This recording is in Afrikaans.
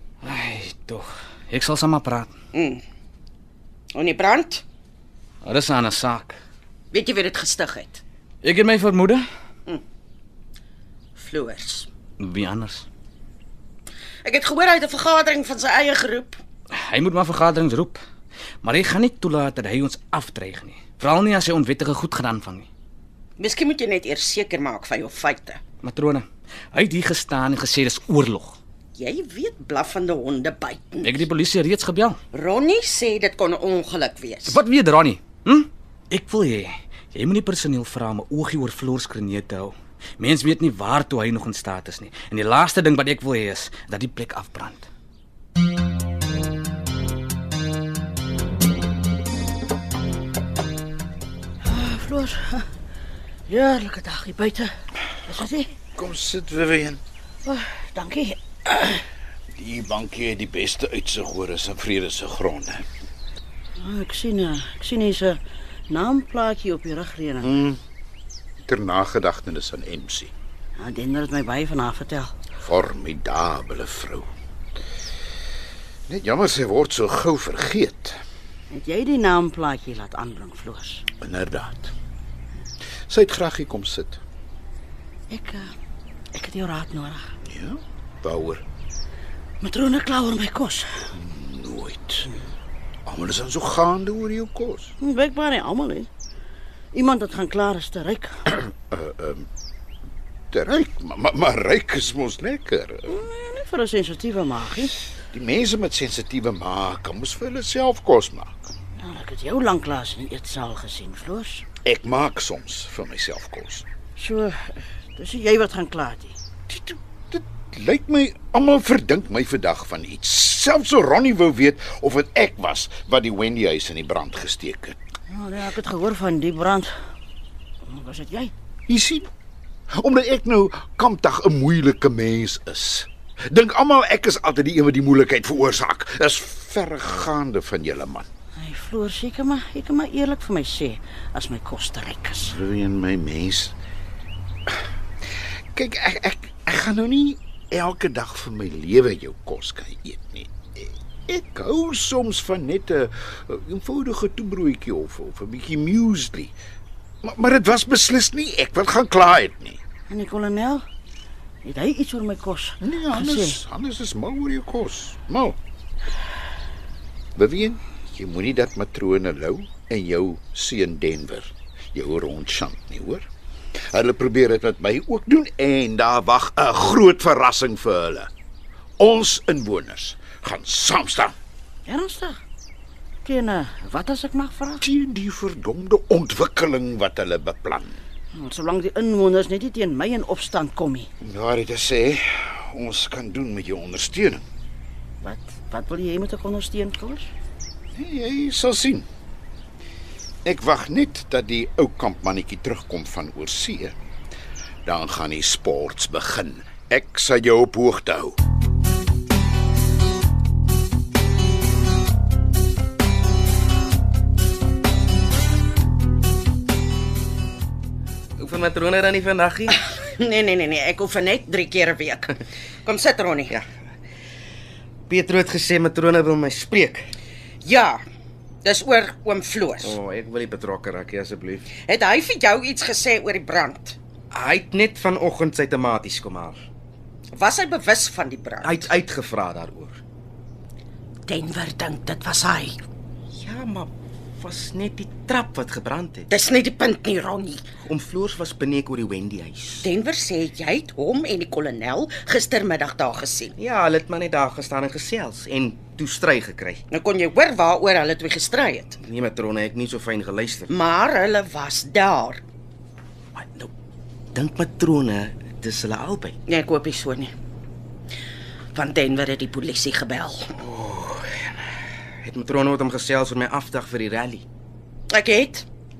Ai, tog. Ek sal sommer praat. En die brand, Daar is 'n ander saak. weet jy wie dit gestig het? Ek het my vermoede. Floors. Wie anders? Ek het gehoor hy het 'n vergadering van sy eie groep. Hy moet maar vergaderings roep. Maar hy gaan nie toelaat dat hy ons afdreig nie. Veral nie as hy onwettige goed gaan aanvang nie. Miskien moet jy net eers seker maak van jou feite. Matrone, hy het hier gestaan en gesê dis oorlog. Jy weet blaffende honde byt. nie. Ek het die polisie reeds gebel. Ronnie sê dit kon 'n ongeluk wees. Wat weet Ronnie? Hm? Ek wil hê jy moet nie personeel vra om 'n oogie oor Floors Krone te hou Mense weet nie waartoe hy nog in staat is nie. En die laaste ding wat ek wil hê is dat die plek afbrand. Floor. Heerlike dag hier buite. Is dit nie? Kom sit, Vivian. Oh, dankie. Die bankie het die beste uitsig oor is in vrede se gronde. Ah, ek sien eh, ek sien hier's 'n naamplaatjie op die rugrene. Hmm. Ter nagedagtenis aan MC. Ja, Denner het Ah, my baie vanaand vertel. Formidabele vrou. Net jammer sy word so gou vergeet. Het jy die naamplaatjie laat aanbring, Floors? Inderdaad. Sy het graag hier kom sit. Ek eh, ek het jou raad nodig. Ja. Waaroor? Matrone kla oor my kos. Nooit. Almal is dan so gaande oor jou kos. Hm, Bykbaar nie almal hè. Iemand wat gaan klaar is te ryk. Te ryk, maar maar, maar ryk is mos lekker. Nee, Hmm, nie vir 'n sensitiewe maagie. Die mense met sensitiewe maak, kan mos vir hulle self kos maak. Nou, ek het jou lank laas in die eetsaal gesien, Floors. Ek maak soms vir myself kos. So, eh, dis jy wat gaan klaar het. hè? Dit, dit, dit lyk my almal verdink my vandag van iets. Selfs so Ronnie wou weet of dit ek was wat die Wendy huis in die brand gesteek het. Nou, ja, ek het gehoor van die brand. Maar Was dit jy? Jy sien, omdat ek nou kampdag 'n moeilike mens is. Dink almal ek is altyd die een wat die moeilikheid veroorsaak. Dis verregaande van julle man. Hy vloer seker maar, ek kan maar eerlik vir my sê as my kos te ryk is. Vriend my mens. Kyk, ek ek ek gaan nou nie elke dag vir my lewe jou kos kan eet nie. Ek hou soms van net 'n 'n eenvoudige toebroodjie of of 'n bietjie muesli. Maar maar dit was beslis nie ek wat gaan klaar het nie. En die kolonel, het hy iets oor my kos? Nee, anders anders is mal oor jou kos. Mal. Beween, jy moenie dat matrone lou en jou seun Denver jou rondchant nie, hoor? Hulle probeer dit met my ook doen en daar wag 'n groot verrassing vir hulle. Ons inwoners gaan saam staan Ernstig? Ken, eh, wat as ek mag vra? teen die verdomde ontwikkeling wat hulle beplan. Want solank die inwoners net nie teen my in opstand kom nie. Daar het Nou, dit sê ons kan doen met jou ondersteuning. Wat wat wil jy hê moet ek ondersteun kos? Jy sal sien. Ek wag net dat die ou kampmannetjie terugkom van oorsee. Dan gaan die sports begin. Ek sal jou op hoogte hou. Hoeveel matrone dan nie vandag nie? Nee nee nee nee, ek hoef vir net 3 keer 'n week. Kom sit Ronnie. Ja. Pietro het gesê matrone wil my spreek. Ja. Dis oor oom Floos. O, oh, ek wil nie betrokke raak nie asseblief. Het hy vir jou iets gesê oor die brand? Hy het net vanoggend sy tomaties kom haal. Was hy bewus van die brand? Hy het uitgevra daaroor. Denver dink dit was hy. Ja, maar was net die trap wat gebrand het. Dis nie die punt nie, Ronnie. Om floors was beneek oor die Wendy huis. Denver sê jy het hom en die kolonel gistermiddag daar gesien. Ja, hulle het maar net daar gestaan en gesels en toe stry gekry. Nou kon jy hoor waaroor hulle twee gestry het. Nee, matrone, ek het nie so fyn geluister. Maar hulle was daar. Maar nou dink matrone, dis hulle albei. Nee, ek hoop nie so nie. Want Denver het die polisie gebel. Het matrone met hom gesels oor my afdag vir die rally. Ek het.